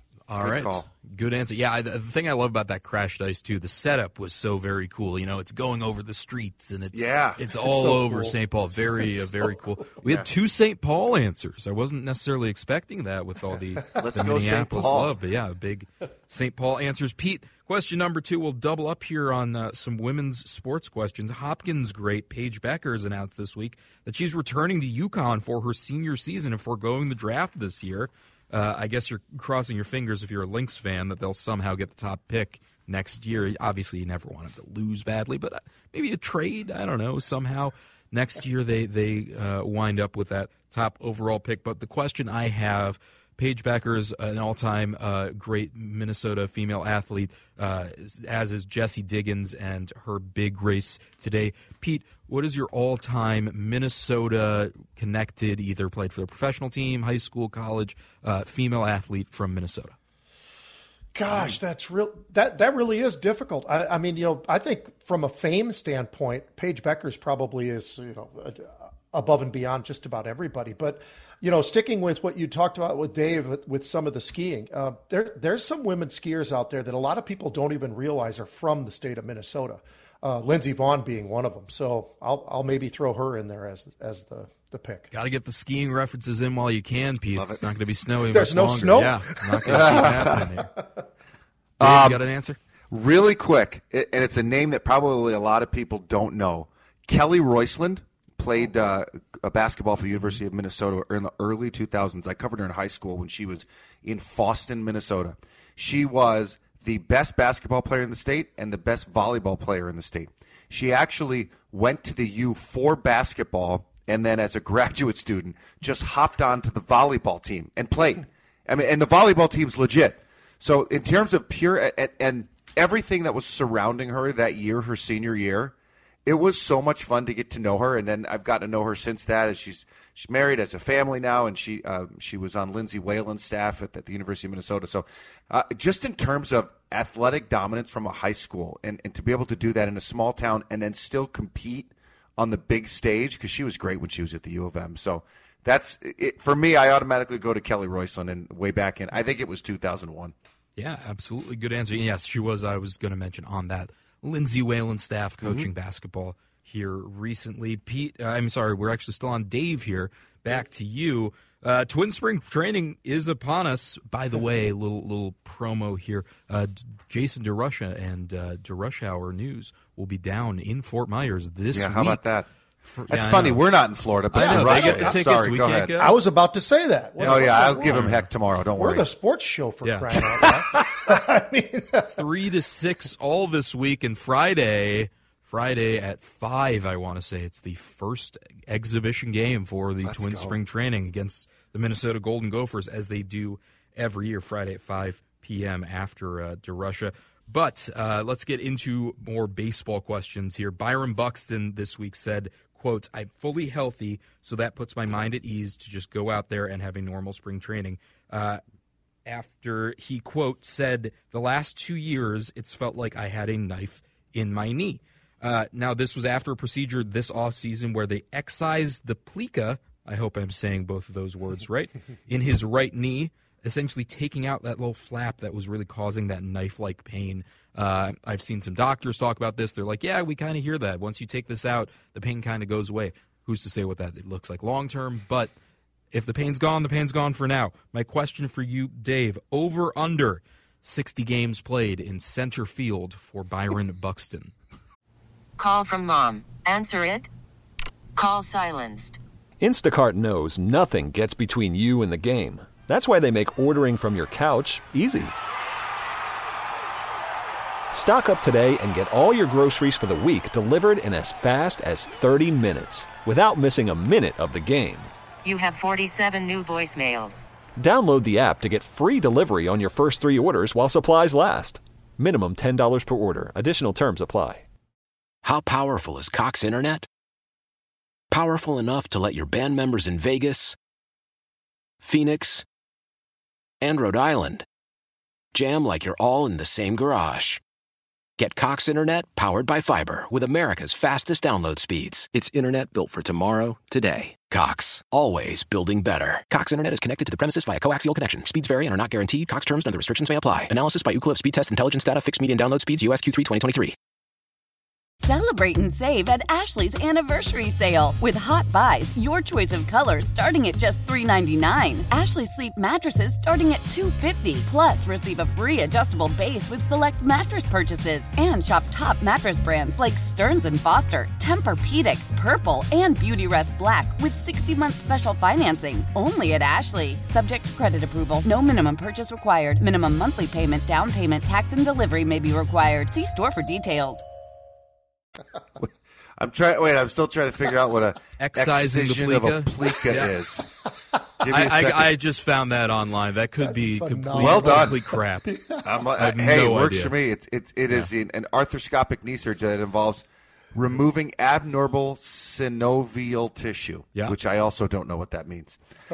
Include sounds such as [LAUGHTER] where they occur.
All Good right, call. Good answer. Yeah, I, the thing I love about that Crashed Ice too, the setup was so very cool. You know, it's going over the streets and it's yeah, it's [LAUGHS] all so over cool. St. Paul. Very, uh, very cool. cool. We yeah. had two St. Paul answers. I wasn't necessarily expecting that with all the, [LAUGHS] Let's the go Minneapolis Paul. love, but yeah, big St. Paul answers. Pete, question number two. We'll double up here on uh, some women's sports questions. Hopkins great Paige Bueckers has announced this week that she's returning to UConn for her senior season and foregoing the draft this year. Uh, I guess you're crossing your fingers if you're a Lynx fan that they'll somehow get the top pick next year. Obviously, you never want them to lose badly, but uh, maybe a trade. I don't know. Somehow next year they they uh, wind up with that top overall pick. But the question I have Paige Bueckers, an all-time uh, great Minnesota female athlete, uh, as is Jesse Diggins and her big race today. Pete, what is your all-time Minnesota connected, either played for the professional team, high school, college, uh, female athlete from Minnesota? Gosh, that's real. That that really is difficult. I, I, mean, you know, I think from a fame standpoint, Paige Bueckers probably is, you know, above and beyond just about everybody. But you know, sticking with what you talked about with Dave with some of the skiing, uh, there there's some women skiers out there that a lot of people don't even realize are from the state of Minnesota. Uh, Lindsey Vonn being one of them. So I'll I'll maybe throw her in there as as the the pick. Got to get the skiing references in while you can, Pete. Love it's it. not going to be snowing. There's much no longer. snow? Yeah, not going to keep happening here. [LAUGHS] Dave, Um, you got an answer? Really quick, and it's a name that probably a lot of people don't know. Kelly Roysland played uh, basketball for the University of Minnesota in the early 2000s. I covered her in high school when she was in Fosston, Minnesota. She was the best basketball player in the state and the best volleyball player in the state. She actually went to the U for basketball and then as a graduate student just hopped onto the volleyball team and played. I mean, and the volleyball team's legit. So in terms of pure and everything that was surrounding her that year, her senior year, it was so much fun to get to know her. And then I've gotten to know her since that as she's she's married, as a family now, and she uh, she was on Lindsay Whalen's staff at, at the University of Minnesota. So uh, just in terms of athletic dominance from a high school, and, and to be able to do that in a small town and then still compete on the big stage because she was great when she was at the U of M. So that's it, for me. I automatically go to Kelly Roysland and way back in. I think it was 2001. Yeah, absolutely good answer. Yes, she was. I was going to mention on that Lindsay Whalen staff coaching mm-hmm. basketball here recently. Pete, uh, I'm sorry, we're actually still on Dave here. Back to you. Uh, Twin Spring training is upon us. By the way, little little promo here. Uh, Jason DeRusha and uh, DeRush Hour News will be down in Fort Myers this week. yeah, week. how about that? For, That's yeah, funny. We're not in Florida, but I know, they get the tickets. Sorry, we go can't ahead. go. I was about to say that. What, oh yeah, I'll give him heck tomorrow. Don't worry. We're the sports show for Yeah. crying out loud. [LAUGHS] I mean, three to six all this week, and Friday, Friday at five. I want to say it's the first exhibition game for the Let's Twin go. Spring Training against the Minnesota Golden Gophers, as they do every year. Friday at five p.m. after uh, DeRusha. But uh, let's get into more baseball questions here. Byron Buxton this week said, "quote I'm fully healthy, so that puts my mind at ease to just go out there and have a normal spring training." Uh, after he quote said the last two years it's felt like i had a knife in my knee uh, now this was after a procedure this off season where they excised the plica i hope i'm saying both of those words right in his right knee essentially taking out that little flap that was really causing that knife like pain uh, i've seen some doctors talk about this they're like yeah we kind of hear that once you take this out the pain kind of goes away who's to say what that it looks like long term but if the pain's gone, the pain's gone for now. My question for you, Dave over under 60 games played in center field for Byron Buxton. Call from mom. Answer it. Call silenced. Instacart knows nothing gets between you and the game. That's why they make ordering from your couch easy. Stock up today and get all your groceries for the week delivered in as fast as 30 minutes without missing a minute of the game. You have 47 new voicemails. Download the app to get free delivery on your first three orders while supplies last. Minimum $10 per order. Additional terms apply. How powerful is Cox Internet? Powerful enough to let your band members in Vegas, Phoenix, and Rhode Island jam like you're all in the same garage. Get Cox Internet powered by fiber with America's fastest download speeds. It's internet built for tomorrow, today. Cox, always building better. Cox Internet is connected to the premises via coaxial connection. Speeds vary and are not guaranteed. Cox terms and other restrictions may apply. Analysis by Ookla Speed Test Intelligence Data. Fixed median download speeds. USQ3 2023. Celebrate and save at Ashley's anniversary sale with hot buys, your choice of colors starting at just $3.99. Ashley Sleep mattresses starting at $2.50. Plus, receive a free adjustable base with select mattress purchases and shop top mattress brands like Stearns and Foster, Tempur-Pedic, Purple, and Beautyrest Black with 60-month special financing only at Ashley. Subject to credit approval. No minimum purchase required. Minimum monthly payment, down payment, tax, and delivery may be required. See store for details. I'm trying. Wait, I'm still trying to figure out what a Excising the excision of a plica? plica is. [LAUGHS] Give me a I, second. I, I just found that online. That could be complete, phenomenal. Well done. complete crap. [LAUGHS] I'm, have hey, no it works idea. for me. It's it's it is an, an arthroscopic knee surgery that involves removing abnormal synovial tissue, Yeah. which I also don't know what that means. [LAUGHS]